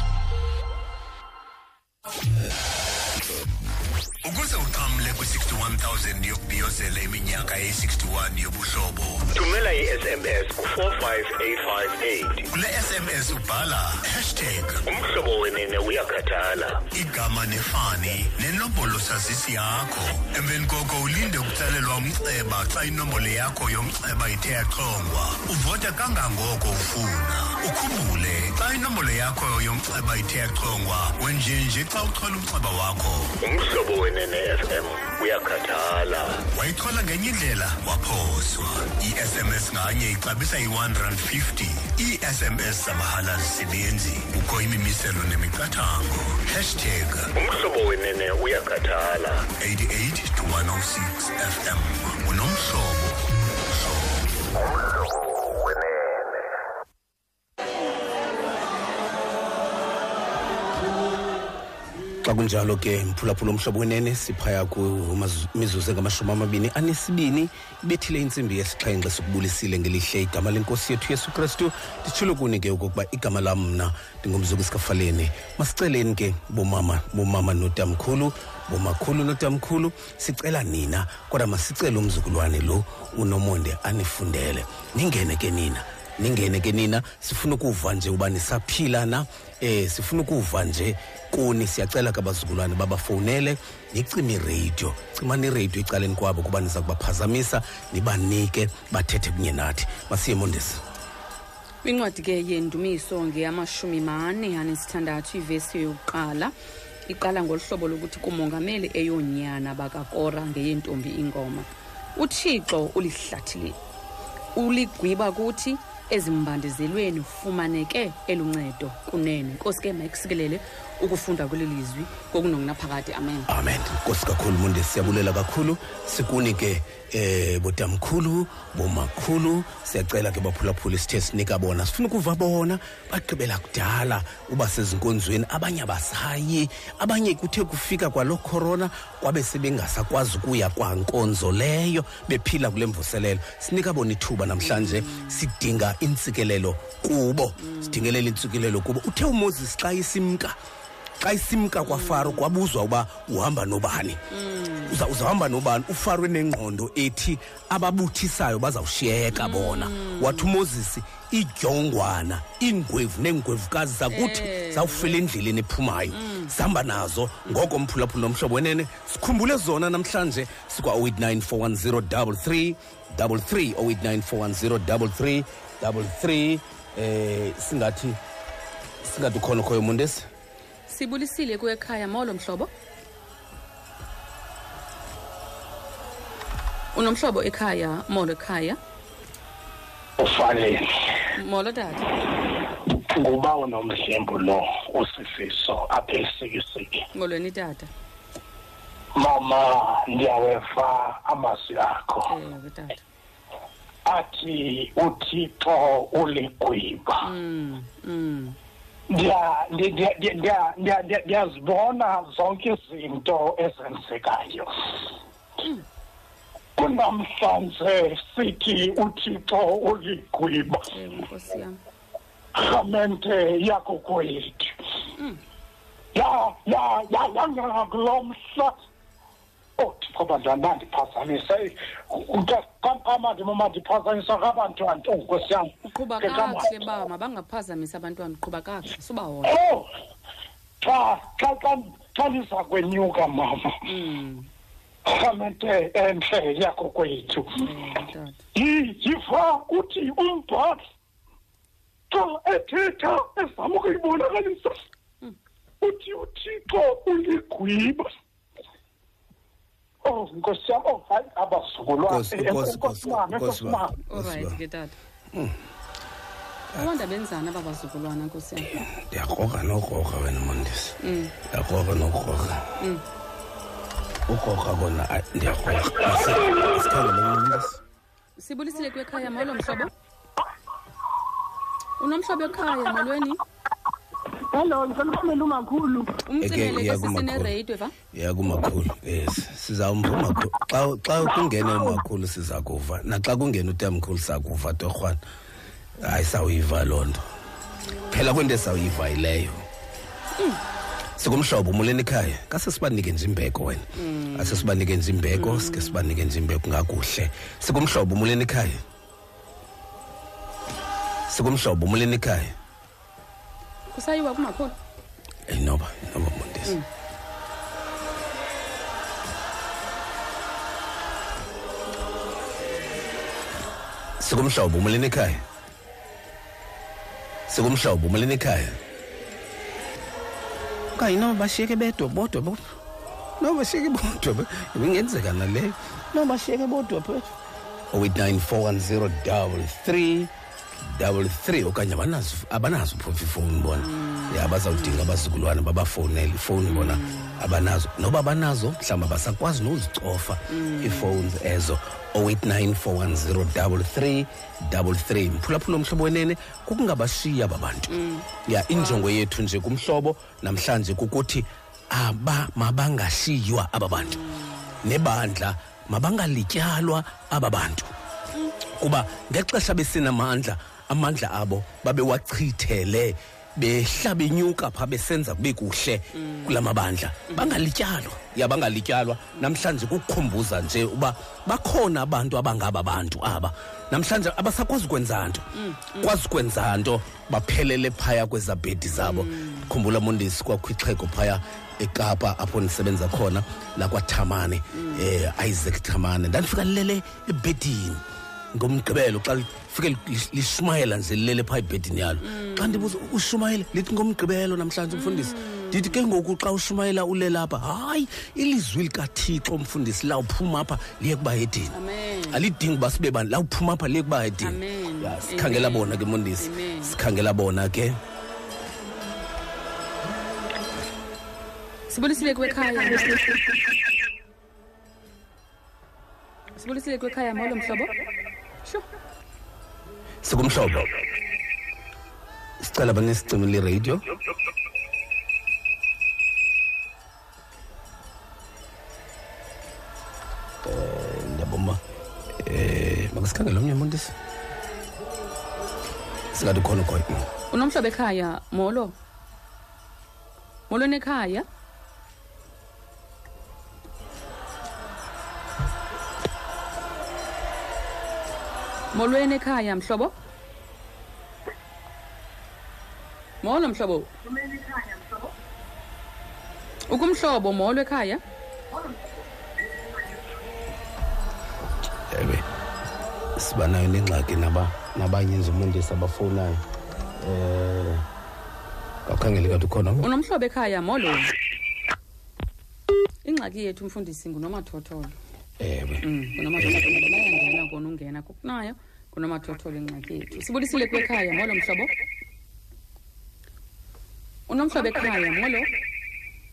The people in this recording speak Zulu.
ukuze uqhamle kwi-61000 yokubhiyozela iminyaka eyi-61 yobuhlobo. Thumela i-sms ku-45858 kule sms ubhala hashtag umhlobo wenene uyakhathala. igama nefani nenombolo sazisi yakho. Emveni koko ulinde ukutsalelwa umnxeba xa inombolo yakho yomnxeba ithe yaxhongwa uvote kangangoko ufuna. Ukhumbule xa inombolo yakho yomnxeba ithe yaxhongwa wenjenje xa uchola umnxeba wakho. Umhlobo wenene fm uyakhathala wayichola ngenye indlela waphoswa. I-sms nganye ixabisa i-1 rand 50 ii-sms zamahala zisebenzi kukho imimiselo nemiqathango. Hashtag umhlobo wenene uyakhathala. 88 to 106 fm unomhlobo. Xa kunjalo ke mphulaphula omhlobo wenene siphaya kumizuzu engamashumi amabini anesibini ibethile intsimbi yesixhenxe sikubulisile ngelihle igama lenkosi yethu yesu kristu. Nditshilo kuni ke okokuba igama lam mna ndingumzuku sikafaleni. Masiceleni ke bomama bomama notamkhulu bomakhulu notamkhulu. Sicela nina kodwa masicele umzukulwane lo unomonde anifundele. Ningene ke nina ningene ke nina sifuna ukuva nje uba nisaphila na eh sifuna ukuva nje kuni. Siyacela ke abazukulwane babafowunele nicime iradio. Cimani iradio ecaleni kwabo kuba niza kubaphazamisa nibanike bathethe kunye nathi. Masiye mondesi kwincwadi ke yendumiso ngeyamashumi mane anesithandathu ivesi yokuqala iqala ngolu hlobo lokuthi kumongameli eyonyana bakakora ngeyentombi ingoma. Uthixo ulihlathile. Uligwiba kuthi ezimbandezelweni fumaneke eluncedo kunene. Nkosi ke mayikusikelele ukufunda kweli lizwi kokunokunaphakade amen. Amen. Nkosi kakhulu mondesi siyabulela kakhulu. Sikuni ke eh botamkhulu bomakhulu siyacela ke baphulaphula sithe sinika bona. Sifuna ukuva bona bagqibela kudala uba sezinkonzweni abanye abasayi abanye kuthe kufika kwalo corona kwabe sebengasakwazi ukuya kwankonzo leyo bephila kule mvuselelo. Sinika bona ithuba namhlanje sidinga intsikelelo kubo sidingelela intsikelelo kubo. Uthe umoses xa isimka xa isimka kwafaro kwabuzwa uba uhamba nobani. Uza uzahamba nobani? Ufaro enengqondo ethi ababuthisayo bazawushiyeka bona. Wathi umoses idyongwana iingwevu neengwevukazi zakuthi zawufela endleleni ephumayo. Zihamba nazo ngoko mphulaphula nomhlobo wenene. Sikhumbule zona namhlanje sikwa-089 410 33 089 410 33 eh singathi singathi ukhona khoyo mondesi sibulisile kuwe ekhaya molo mhlobo. Unomhlobo ekhaya molo ekhaya? Ufanele. Molo tata nguba unomdlembu lo usifiso apha elisikisiki molweni tata mama ndiyaweva amazwi akho. Ewe tata athi uthixo uligwiba. Mm, mm. Ndiya- ndi- ndi- ndi- ndiya- ndiya- ndiya- ndiyazibona zonke izinto ezenzekayo kunamhlanje sithi uthixo uligwiba ewe nkosi yam rhamente yakokwethu ya ya ya yangena kulo mhla oh thixo bantwana bandiphazamisa kamandima mandiphazamisa kabantwana oh nkosi yam uqhuba Ke kama- kakuhle ba mabangaphazamisa abantwana. Uqhuba kakuhle subahoya oh xa xa xa xa liza kwenyuka mama. Mm. rhamente entle yakokwethu ewe tata Yi- yiva uthi umbhali xa ethetha ezama ukuyibonakalisa uthi uthixo uligwiba Oh, nkosi yam, oh, hayi abasungulwa. Nkosi wami, eh, nkosi wami. Alright, ke tata. abantu benzana ababazukulwana nkosi yam ndiyakroka nokroka wena mondisi ndiyakroka hmm. nokroka hmm. ukroka kona ndiyakroka sikhangelmondisi sibulisile kwekhaya molo mhlobo unomhlobo? Ekhaya molweni hello ngicela ukumela umakhulu umcimele kumakhulu. sisinereyidwe va? Ya kumakhulu yes. Sizawumva umakhulu xa xa kungene umakhulu siza kuva naxa kungena utamkhulu sakuva torhwana. Hayi sawuyiva loo nto. Phela kwento esawuyiva yileyo sikumhlobo umuleni ekhaya. Kase sibanike nje imbeko wena. Ase sibanike nje imbeko sike sibanike nje imbeko ngakuhle. Sikumhlobo umuleni ekhaya. Sikumhlobo umuleni ekhaya. Kusayiwa kumakhulu. Eh, noba noba mondesi sikumhlobo umuleni ekhaya? Sikumhlobo umuleni ekhaya? Okanye noba bashiyeke bedwa bodwa bodwa noba bashiyeke bodwa ibingenzeka naleyo noba bashiyeke bodwa phe 089 410 double three okanye abanazo abanazo phofu ifowuni bona. Ya bazawudinga abazukulwana babafowunele ifowuni bona abanazo. Noba abanazo mhlawumbi abasakwazi nozicofa iifowuni ezo. 089 410 double three double three. Mphulaphula omhlobo wenene kukungabashiya aba bantu ya injongo yethu nje kumhlobo namhlanje kukuthi aba mabangashiywa aba bantu. Nebandla mabangalityalwa aba bantu. Kuba ngexesha besenamandla amandla abo babewachithele behla benyuka pha besenza kube kuhle kula mabandla bangalityalwa ya bangalityalwa. Namhlanje kukukhumbuza nje uba bakhona abantu abangaba bantu aba. Namhlanje abasakwazi ukwenza nto. Kwazi ukwenza nto baphelele phaya kweza bhedi zabo. Khumbula mondesi kwakhwixheko phaya ekapa apho ndisebenza khona lakwathamane eh isaac thamane ndandifika lilele ebhedini. Ngomgqibelo xa lifike li- lishumayela nje lilele phaa ebhedini yalo. Xa ndibuza ushumayela? Lithi ngomgqibelo namhlanje mfundisi. Ndithi ke ngoku xa ushumayela ulele apha hayi ilizwi likathixo mfundisi lawuphuma apha liye kuba edini Amen. alidingi uba sibe bani lawuphuma apha liye kuba edini Amen. ya sikhangela Amen. bona ke mondisi Amen. sikhangela bona ke. Sibulisile kwekhaya sibulisile kwekhaya molo mhlobo? sho sikumhlobo. Sicela banesicimile iradio eh ndiyabomba eh makasikhangele omnye mondisi singathi khona khona unomhlobo ekhaya molo? Molweni ekhaya molweni ekhaya mhlobo? Molo mhlobo. Ukumhlobo molo ekhaya. Ewe siba nayo nengxaki naba nabanye nje umondisi abafowunayo eh kawukhangele kathi ukhona omnye unomhlobo ekhaya molo. Ingxaki yethu mfundisi ngunomathotholo. Ewe Mm, kona ungena kukunayo kunomathotholo ingxaki yethu sibulisile kwekhaya molo mhlobo unomhlobo ekhaya molo